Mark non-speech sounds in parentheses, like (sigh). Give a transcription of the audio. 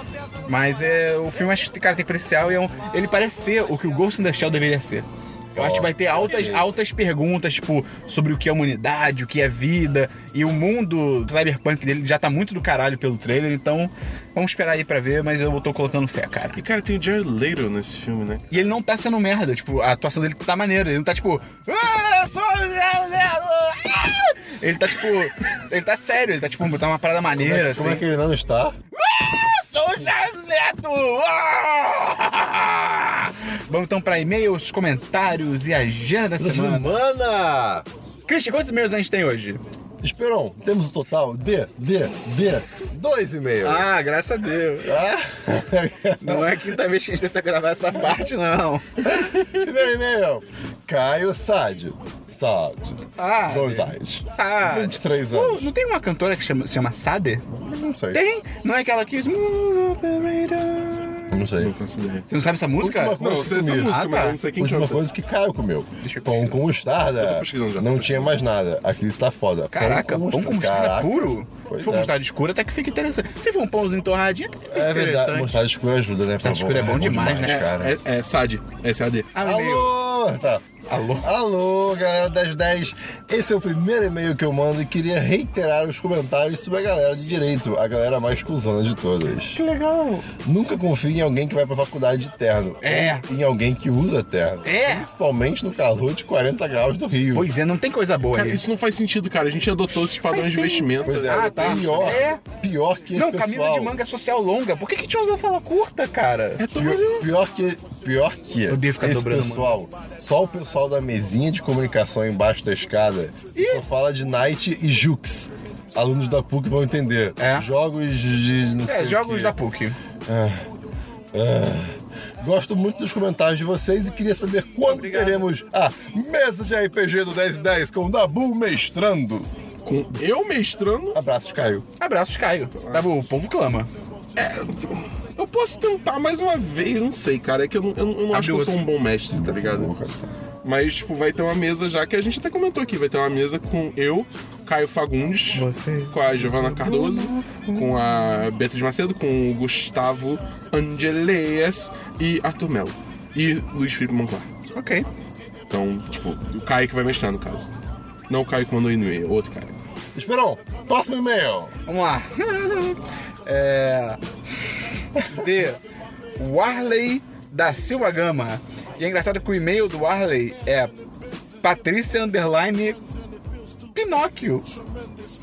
Mas é, o filme acho que, cara, tem potencial e é um, ele parece ser o que o Ghost in the Shell deveria ser. Eu acho que vai ter altas, altas perguntas, tipo, sobre o que é humanidade, o que é vida, e o mundo cyberpunk dele já tá muito do caralho pelo trailer, então vamos esperar aí pra ver, mas eu tô colocando fé, cara. E cara, tem o Jared Leto nesse filme, né? E ele não tá sendo merda, tipo, a atuação dele tá maneira, ele não tá tipo. "Ah, eu sou o Jared Leto! Ah!" Ele tá tipo. ele tá sério, ele tá tipo, tá uma parada maneira, Como é assim. que ele não está? Sou o Jared Leto! Ah! Vamos então pra e-mails, comentários e agenda da semana. Semana! Christian, quantos e-mails a gente tem hoje? Esperão, temos o total de, de, de, dois e-mails. Ah. Ah, graças a Deus. Não é a quinta vez que a gente tenta gravar essa parte, não. (laughs) Primeiro e-mail, Caio Sade. Sade. Ah, Dois A's. Ah. 23 Pô, anos. não tem uma cantora que chama- se chama Sade? Não sei. Tem? Não é aquela que... Smooth Operator. Não sei. Você não sabe essa música? Última Não, coisa que eu sei essa comi. música, Ah, mas tá. eu não sei quem é Última canta. coisa que Caio comeu. Deixa eu Pão com mostarda. pesquisando já, tô Não tinha mais nada. Aqui está foda. um Pão Caraca, pão com mostarda Caraca. puro? Pois Se for é. mostarda escura, até que fica interessante. Se for um pãozinho torradinho, até que fica É verdade, interessante. mostarda escura ajuda, né? Mostarda escura é bom demais, né? cara. É, é, é SAD. É SAD. Ah, meu e-mail. Alô! Tá. Alô? Alô, galera das 10. Esse é o primeiro e-mail que eu mando e queria reiterar os comentários sobre a galera de direito, a galera mais cuzona de todas. Que legal. Nunca confie em alguém que vai pra faculdade de terno. É. Ou Em alguém que usa terno. É. Principalmente no calor de 40 graus do Rio. Pois é, não tem coisa boa Cara, ali. isso não faz sentido, cara. A gente adotou esses padrões de vestimento. Pois é, Ah, tá. pior, É. pior que esse Não, pessoal. camisa de manga social longa. Por que que tinha usado fala curta, cara? É tão Pior, melhor. pior que, pior que Odeio ficar esse dobrando, pessoal, só o pessoal da mesinha de comunicação embaixo da escada que só fala de Night e Jux. Alunos da PUC vão entender. É. Jogos de. Não sei É, o jogos quê. da PUC. Ah, Gosto muito dos comentários de vocês e queria saber quando teremos a mesa de RPG do 1010 com o Dabu mestrando. Com eu mestrando, Abraços, Caio. Abraços, Caio. Tá bom, o povo clama. eu posso tentar mais uma vez. Não sei, cara. É que eu não, eu não- eu não acho que eu outro. sou um bom mestre, tá ligado? Mas, tipo, vai ter uma mesa já que a gente até comentou aqui. Vai ter uma mesa com eu, Caio Fagundes, com a Giovana Cardoso, com a Beatriz Macedo, com o Gustavo Angeleias e Arthur Melo. E Luiz Felipe Monclar. Ok. Então, tipo, o Caio que vai mestrar, no caso. Não o Caio que mandou e-mail, é outro Caio. Esperão, próximo e-mail. Vamos lá. (laughs) É... De Warley da Silva Gama. E é engraçado que o e-mail do Warley é Patrícia Underline Pinóquio.